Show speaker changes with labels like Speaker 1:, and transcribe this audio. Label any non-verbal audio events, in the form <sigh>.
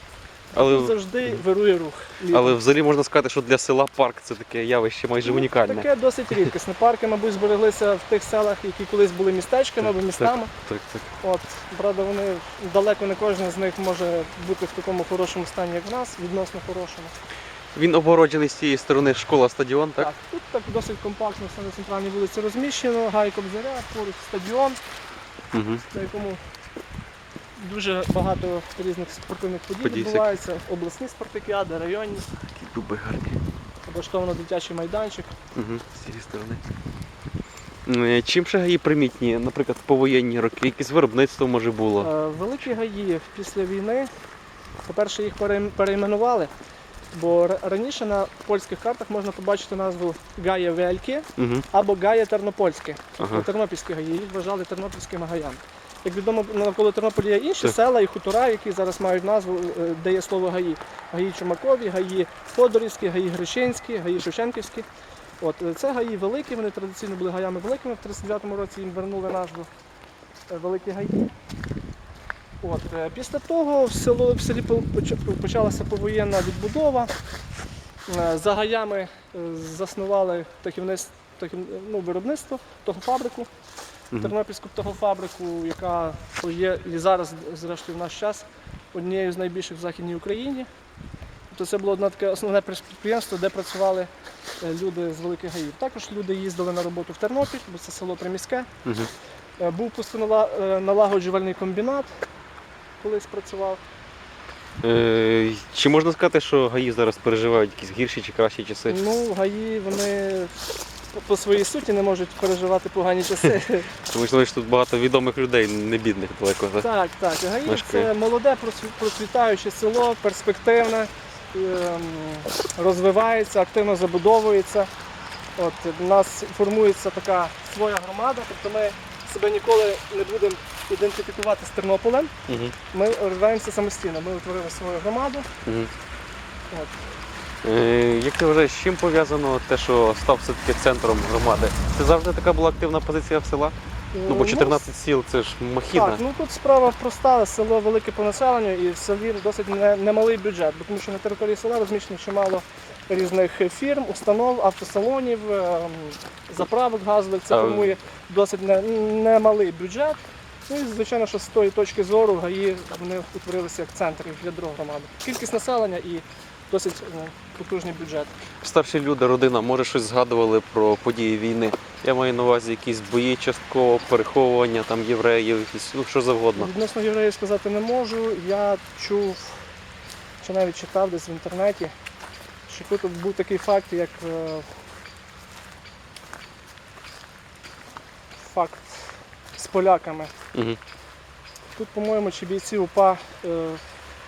Speaker 1: Але,
Speaker 2: Тут завжди вирує рух. літом.
Speaker 1: але взагалі можна сказати, що для села парк це таке явище майже
Speaker 2: Ну,
Speaker 1: унікальне.
Speaker 2: Таке досить рідкісне. Парки, мабуть, збереглися в тих селах, які колись були містечками або містами.
Speaker 1: Так, так.
Speaker 2: От, правда, вони далеко не кожен з них може бути в такому хорошому стані, як в нас, відносно хорошому.
Speaker 1: Він обгороджений з цієї сторони школа, стадіон, так?
Speaker 2: Тут так досить компактно все на центральній вулиці розміщено, гай Кобзаря, поруч стадіон,
Speaker 1: Угу.
Speaker 2: на якому дуже багато різних спортивних подій
Speaker 1: Подій
Speaker 2: відбувається. Обласні спартакіади, районні,
Speaker 1: Такі дуби гарні.
Speaker 2: облаштовано дитячий майданчик.
Speaker 1: Угу. З цієї сторони. Е, Чим ще гаї примітні, наприклад, в повоєнні роки, якесь виробництво може було.
Speaker 2: Е, Великі гаї після війни, по-перше, їх пере- перейменували, бо ра- раніше на польських картах можна побачити назву Гає Велькі
Speaker 1: Угу.
Speaker 2: або Гає Тернопольське. Тобто
Speaker 1: Ага.
Speaker 2: тернопільські гаї, їх вважали тернопільськими гаями. Як відомо, навколо Тернополя є інші
Speaker 1: Так.
Speaker 2: села і хутора, які зараз мають назву, е, де є слово гаї. Гаї Чумакові, гаї Фодорівські, гаї Гречинські, гаї Шевченківські. От, е, це гаї великі, вони традиційно були гаями великими. В 39-му році їм вернули назву е, Великі гаї. От, після того в, село, в селі почалася повоєнна відбудова. За гаями заснували птахівниць- птахів- ну, виробництво, птахофабрику,
Speaker 1: Мгм.
Speaker 2: Тернопільську птахофабрику, яка є і зараз, зрештою, в наш час однією з найбільших в Західній Україні. Тобто це було одне таке основне підприємство, де працювали е, люди з великих гаїв. Також люди їздили на роботу в Тернопіль, бо це село Приміське.
Speaker 1: Угу.
Speaker 2: Був е, налагоджувальний комбінат, колись працював.
Speaker 1: Е, чи можна сказати, що гаї зараз переживають якісь гірші чи кращі часи?
Speaker 2: Ну, гаї вони по- своїй суті не можуть переживати погані часи. <laughs>
Speaker 1: Тому що тут багато відомих людей, не бідних далеко. Так?
Speaker 2: Так, так. Гаї це молоде, процвітаюче село, перспективне, ем, розвивається, активно забудовується. От, у нас формується така своя громада, тобто ми себе ніколи не будемо ідентифікувати з Тернополем.
Speaker 1: Угу.
Speaker 2: Ми розвиваємося самостійно. Ми утворили свою громаду.
Speaker 1: Угу.
Speaker 2: От.
Speaker 1: Е, як ти вважаєш, з чим пов'язано те, що став все-таки центром громади? Це завжди така була активна позиція в села? Ну бо 14 сіл це ж махіна.
Speaker 2: Так, ну тут справа проста, село велике по населенню і в селі досить не- немалий бюджет, бо тому що на території села розміщено чимало різних фірм, установ, автосалонів, ем, заправок газових. Це формує досить не- немалий бюджет. Ну і звичайно, що з тої точки зору гаї вони утворилися як центр, як ядро громади. Кількість населення і досить е, потужний бюджет.
Speaker 1: Старші люди, родина, може щось згадували про події війни. Я маю на увазі якісь бої частково, переховування там євреїв, ну що завгодно.
Speaker 2: Відносно євреїв сказати не можу. Я чув, чи навіть читав десь в інтернеті, що тут був такий факт, як е, факт з поляками.
Speaker 1: Угу.
Speaker 2: Тут, по-моєму, чи бійці УПА, е,